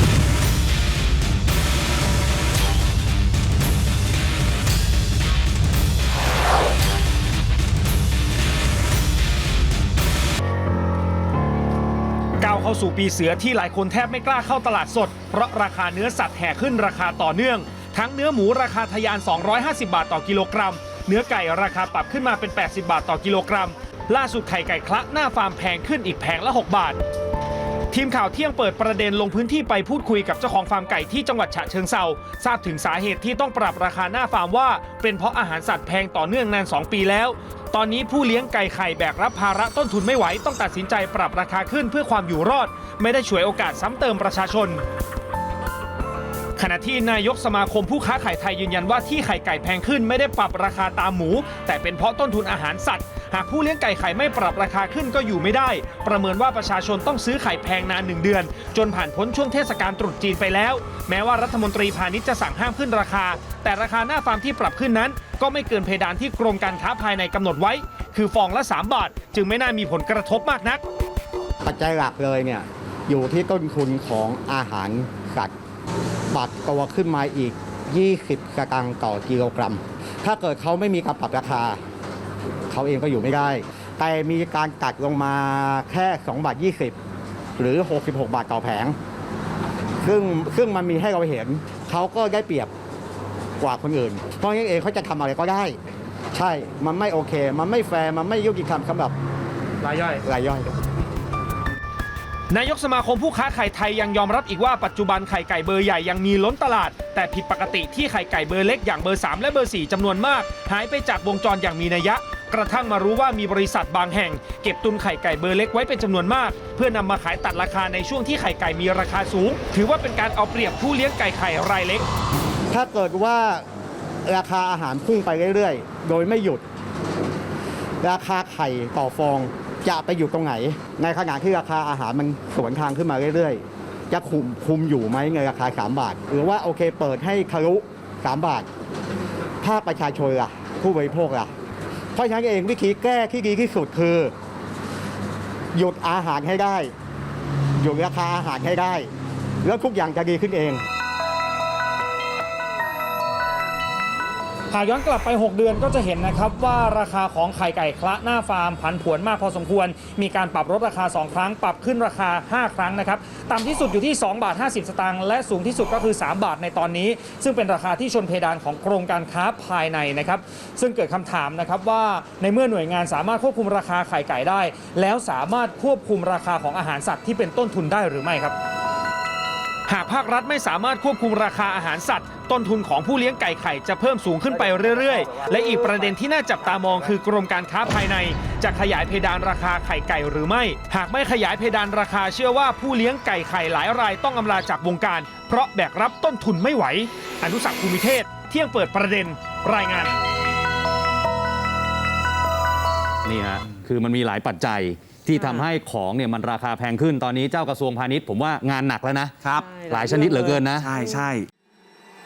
ก้าวเข้าสู่ปีเสือที่หลายคนแทบไม่กล้าเข้าตลาดสด เพราะราคาเนื้อสัตว์แห่ขึ้นราคาต่อเนื่อง ทั้งเนื้อหมูราคาทะยาน 250 บาทต่อกิโลกรัม เนื้อไก่ราคาปรับขึ้นมาเป็น 80 บาทต่อกิโลกรัม ล่าสุดไข่ไก่คละหน้าฟาร์มแพงขึ้นอีกแผงละ 6 บาท ทีมข่าวเที่ยงเปิดประเด็นลงพื้นที่ไปพูดคุยกับเจ้าของฟาร์มไก่ที่จังหวัดฉะเชิงเซาทราบถึงสาเหตุที่ต้องปรับราคาหน้าฟาร์มว่า เป็นเพราะอาหารสัตว์แพงต่อเนื่องนาน 2 ปีแล้ว ตอนนี้ผู้เลี้ยงไก่ไข่แบกรับภาระต้นทุนไม่ไหวต้องตัดสินใจปรับราคาขึ้นเพื่อความอยู่รอด ไม่ได้ฉวยโอกาสซ้ำเติมประชาชนขณะที่นายกสมาคมผู้ค้าไข่ไทยยืนยันว่าที่ไข่ไก่แพงขึ้นไม่ได้ปรับราคาตามหมู แต่เป็นเพราะต้นทุนอาหารสัตว์ หากผู้เลี้ยงไก่ไข่ไม่ปรับราคาขึ้นก็อยู่ไม่ได้ ประเมินว่าประชาชนต้องซื้อไข่แพงนานหนึ่งเดือน จนผ่านพ้นช่วงเทศกาลตรุษจีนไปแล้ว แม้ว่ารัฐมนตรีพาณิชย์จะสั่งห้ามขึ้นราคา แต่ราคาหน้าฟาร์มที่ปรับขึ้นนั้น ก็ไม่เกินเพดานที่กรมการค้าภายในกำหนดไว้ คือฟองละ 3 บาท จึงไม่น่ามีผลกระทบมากนัก ปัจจัยหลักเลยเนี่ยอยู่ที่ต้นทุนของอาหารสัตว์ปรับตัวขึ้นมาอีก 20 สตางค์ต่อกิโลกรัม ถ้าเกิดเขาไม่มีการปรับราคา เขาเองก็อยู่ไม่ได้ แต่มีการตัดลงมาแค่2บาท20 หรือ 66 บาทต่อแผง ซึ่งซึ่งมันมีให้เราเห็น เขาก็ได้เปรียบกว่าคนอื่น เพราะงั้นเองเขาจะทำอะไรก็ได้ ใช่ มันไม่โอเค มันไม่แฟร์ มันไม่ยุติธรรมสำหรับรายย่อย รายย่อย นายกสมาคมผู้ค้าไข่ไทยยังยอมรับอีกว่าปัจจุบันไข่ไก่เบอร์ใหญ่ยังมีล้นตลาด แต่ผิดปกติที่ไข่ไก่เบอร์เล็กอย่างเบอร์ 3 และเบอร์ 4จำนวนมาก หายไปจากวงจรอย่างมีนัยยะ กระทั่งมารู้ว่ามีบริษัทบางแห่ง เก็บตุนไข่ไก่เบอร์เล็กไว้เป็นจำนวนมาก เพื่อนำมาขายตัดราคาในช่วงที่ไข่ไก่มีราคาสูง ถือว่าเป็นการเอาเปรียบผู้เลี้ยงไก่ไข่รายเล็ก ถ้าเกิดว่าราคาอาหารพุ่งไปเรื่อยๆ โดยไม่หยุด ราคาไข่ต่อฟอง จะไปอยู่ตรงไหน ในขณะที่ราคาอาหารมันสวนทางขึ้นมาเรื่อยๆ จะคุมคุมอยู่ไหมในราคา 3 บาท หรือว่าโอเคเปิดให้ทะลุ3 บาท ภาคประชาชนล่ะ ผู้บริโภคล่ะ เพราะฉะนั้นเองวิธีแก้ที่ดีที่สุดคือ หยุดอาหารให้ได้ หยุดราคาอาหารให้ได้ แล้วทุกอย่างจะดีขึ้นเอง หากย้อนกลับไป 6 เดือนก็จะเห็นนะครับว่าราคาของไข่ไก่คละหน้าฟาร์มผันผวนมากพอสมควร มีการปรับลดราคา 2 ครั้ง ปรับขึ้นราคา 5 ครั้งนะครับต่ำที่สุดอยู่ที่2บาท50 สตางค์และสูงที่สุดก็คือ 3 บาทในตอนนี้ ซึ่งเป็นราคาที่ชนเพดานของกรมการค้าภายในนะครับซึ่งเกิดคำถามนะครับว่าในเมื่อหน่วยงานสามารถควบคุมราคาไข่ไก่ได้ แล้วสามารถควบคุมราคาของอาหารสัตว์ที่เป็นต้นทุนได้หรือไม่ครับ หากภาครัฐไม่สามารถควบคุมราคาอาหารสัตว์ ต้นทุนของผู้เลี้ยงไก่ไข่จะเพิ่มสูงขึ้นไปเรื่อยๆ และอีกประเด็นที่น่าจับตามองคือกรมการค้าภายใน จะขยายเพดานราคาไข่ไก่หรือไม่ หากไม่ขยายเพดานราคาเชื่อว่าผู้เลี้ยงไก่ไข่หลายรายต้องอำลาจากวงการ เพราะแบกรับต้นทุนไม่ไหว อนุสักภูมิเทศ เที่ยงเปิดประเด็น รายงานนี่ฮะคือมันมีหลายปัจจัย ที่ทำให้ของเนี่ยมันราคาแพงขึ้นตอนนี้เจ้ากระทรวงพาณิชย์ผมว่างานหนักแล้วนะ ครับ หลายชนิดเหลือเกินนะ ใช่ใช่